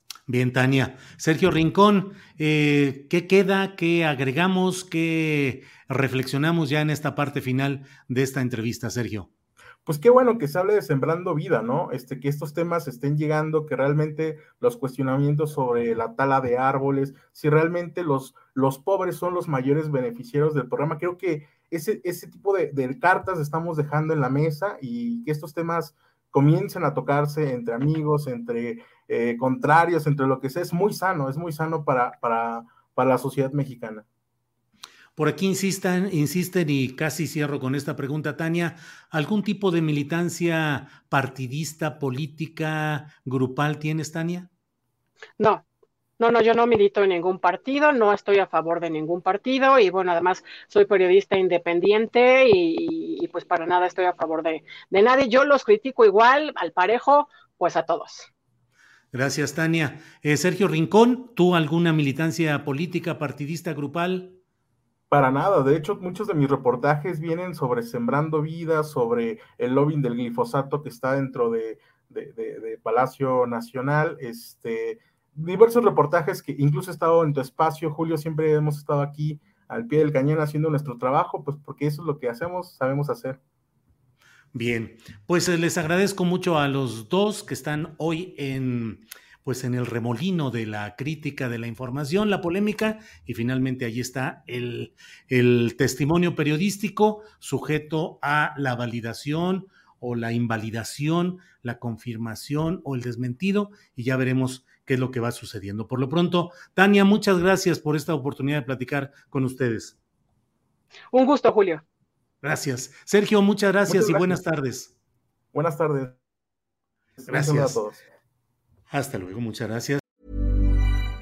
Bien, Tania. Sergio Rincón, eh, ¿qué queda? ¿Qué agregamos? ¿Qué reflexionamos ya en esta parte final de esta entrevista, Sergio? Pues qué bueno que se hable de sembrando vida, ¿no? Este, que estos temas estén llegando, que realmente los cuestionamientos sobre la tala de árboles, si realmente los, los pobres son los mayores beneficiarios del programa, creo que ese, ese tipo de, cartas estamos dejando en la mesa y que estos temas comiencen a tocarse entre amigos, entre eh, contrarios, entre lo que sea, es muy sano, es muy sano para, para, para la sociedad mexicana. Por aquí insistan, insisten y casi cierro con esta pregunta, Tania, ¿algún tipo de militancia partidista, política, grupal tienes, Tania? No, No, no, yo no milito en ningún partido, no estoy a favor de ningún partido y bueno, además soy periodista independiente y, pues para nada estoy a favor de, de nadie. Yo los critico igual, al parejo, pues a todos. Gracias, Tania. Eh, Sergio Rincón, ¿tú alguna militancia política, partidista, grupal? Para nada, de hecho muchos de mis reportajes vienen sobre Sembrando Vida, sobre el lobbying del glifosato que está dentro de, de Palacio Nacional, este, diversos reportajes que incluso he estado en tu espacio, Julio, siempre hemos estado aquí al pie del cañón haciendo nuestro trabajo, pues porque eso es lo que hacemos, sabemos hacer. Bien, pues eh, les agradezco mucho a los dos que están hoy en pues en el remolino de la crítica de la información, la polémica, y finalmente ahí está el, el testimonio periodístico sujeto a la validación o la invalidación, la confirmación o el desmentido, y ya veremos qué es lo que va sucediendo. Por lo pronto, Tania, muchas gracias por esta oportunidad de platicar con ustedes. Un gusto, Julio. Gracias. Sergio, muchas gracias, y buenas tardes. Buenas tardes. Gracias a todos. Hasta luego, muchas gracias.